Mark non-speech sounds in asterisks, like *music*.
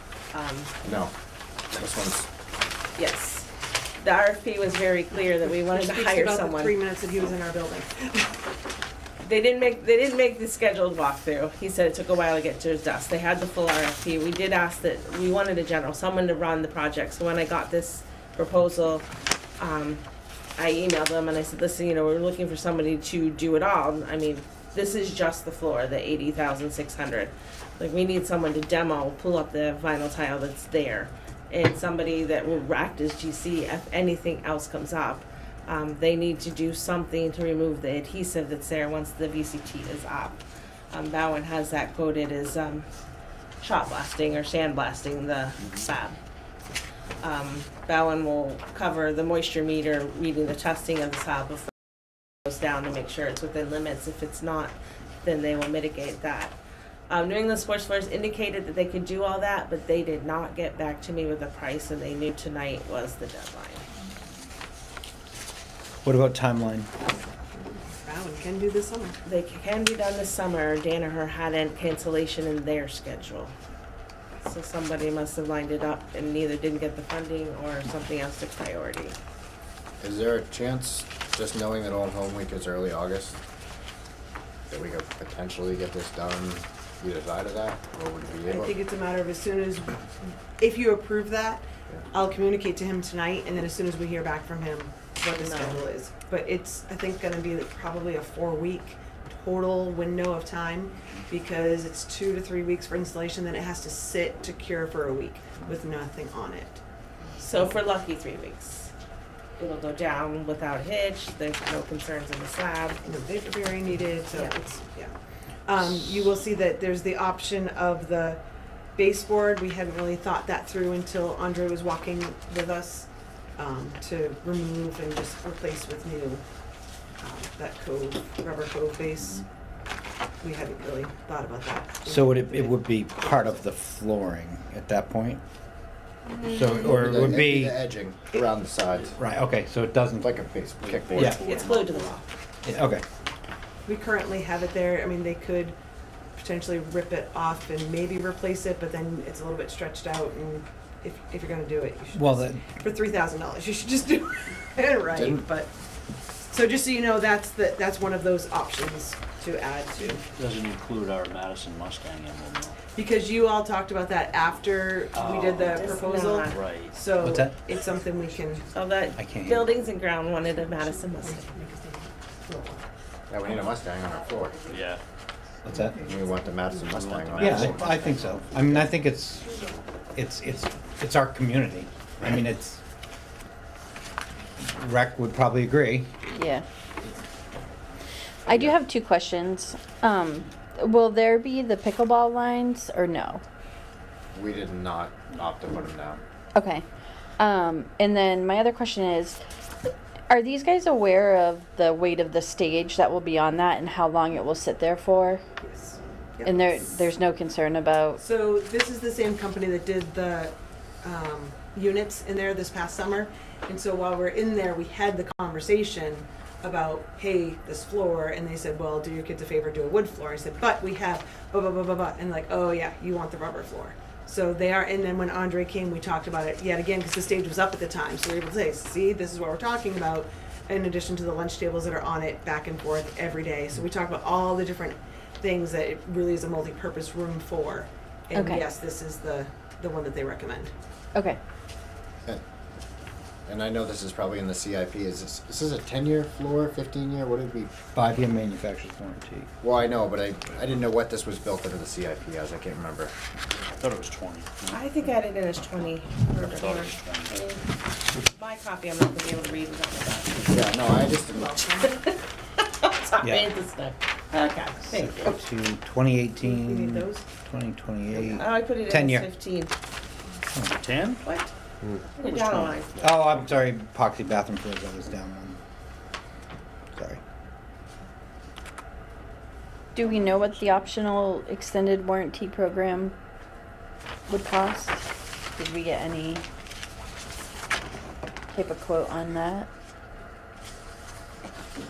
Um, No, this one's, yes, the RFP was very clear that we wanted to Speaks hire about the someone. Three minutes that he was in our building. They didn't make, they didn't make the scheduled walkthrough. He said it took a while to get to his desk. They had the full RFP. We did ask that, we wanted a general, someone to run the project. So when I got this proposal, um, I emailed them and I said, listen, you know, we're looking for somebody to do it all. I mean, this is just the floor, the eighty thousand six hundred. Like, we need someone to demo, pull up the vinyl tile that's there. And somebody that will act as GC if anything else comes up. Um, they need to do something to remove the adhesive that's there once the VCT is up. Um, Bowen has that quoted as, um, shot blasting or sandblasting the fab. Um, Bowen will cover the moisture meter, reading the testing of the sob before it goes down to make sure it's within limits. If it's not, then they will mitigate that. Um, New England Sports Floors indicated that they could do all that, but they did not get back to me with a price, and they knew tonight was the deadline. What about timeline? Wow, we can do this summer. They can be done this summer. Danaher had a cancellation in their schedule. So somebody must have lined it up and either didn't get the funding or something else took priority. is there a chance, just knowing that Old Home Week is early August, that we could potentially get this done either side of that, or would we be I able? think it's a matter of as soon as, if you approve that, Yeah. I'll communicate to him tonight, and then as soon as we hear back from him, what the No. schedule is. But it's, I think, gonna be probably a four-week total window of time, because it's two to three weeks for installation, then it has to sit to cure for a week with nothing on it. So if we're lucky, three weeks. It'll go down without a hitch. There's no concerns in the slab. no vapor barrier needed, so Yeah. it's, yeah. Um, you will see that there's the option of the baseboard, we hadn't really thought that through until Andre was walking with us, um, to remove and just replace with new, um, that cove, rubber cove base. We hadn't really thought about that. Mm-hmm. So would it, it would be part of the flooring at that point? So, or it The- would the- be, The edging around the sides, right, okay, so it doesn't, like a base, kickboard. Yeah. It's glued to the wall. yeah, okay. We currently have it there, I mean, they could potentially rip it off and maybe replace it, but then it's a little bit stretched out and if, if you're gonna do it, you should Well, just- that, for three thousand dollars. You should just do *laughs* it right. Didn't- But so just so you know, that's the that's one of those options to add to Doesn't include our Madison Mustang emblem, because you all talked about that after we did the Oh. proposal. It's though. Right. So What's that? it's something we can. So that I can't hear. buildings and ground wanted a Madison Mustang. Yeah, we need a Mustang on our floor, Yeah. what's that? we want the Madison Mustang on our Yeah, floor. I, I think so. I mean, I think it's, it's, it's, it's our community. I mean, it's, rec would probably agree. Yeah. I do have two questions. Um, will there be the pickleball lines or no? We did not opt to put them down. Okay. Um, and then my other question is, are these guys aware of the weight of the stage that will be on that and how long it will sit there for? Yes. And there, there's no concern about. So this is the same company that did the um, units in there this past summer. And so while we're in there, we had the conversation about, hey, this floor, and they said, well, do your kids a favor, do a wood floor. I said, but we have blah, blah, blah, blah, blah, and like, oh yeah, you want the rubber floor. So they are, and then when Andre came, we talked about it yet again, because the stage was up at the time, so we were able to say, see, this is what we're talking about, in addition to the lunch tables that are on it back and forth every day. So we talk about all the different things that it really is a multi-purpose room for. And Okay. yes, this is the, the one that they recommend. Okay. And- And I know this is probably in the CIP, is this, this is a ten-year floor, fifteen-year, what did we, Five-year manufacturer's warranty. well, I know, but I, I didn't know what this was built into the CIP as, I can't remember. I thought it was twenty. I think I did it as twenty. or- thought it was or- My copy, I'm not gonna be able to read it on the back. Yeah, no, I just didn't know. *laughs* Sorry, Yeah. it's stuck. Okay, thank you. To 2018. You need those? 2028. Oh, I put it Ten in year. as fifteen. Ten? What? Put it Which down a one? line. Oh, I'm sorry, epoxy bathroom floors, I was down on. Sorry. Do we know what the optional extended warranty program would cost? Did we get any type of quote on that?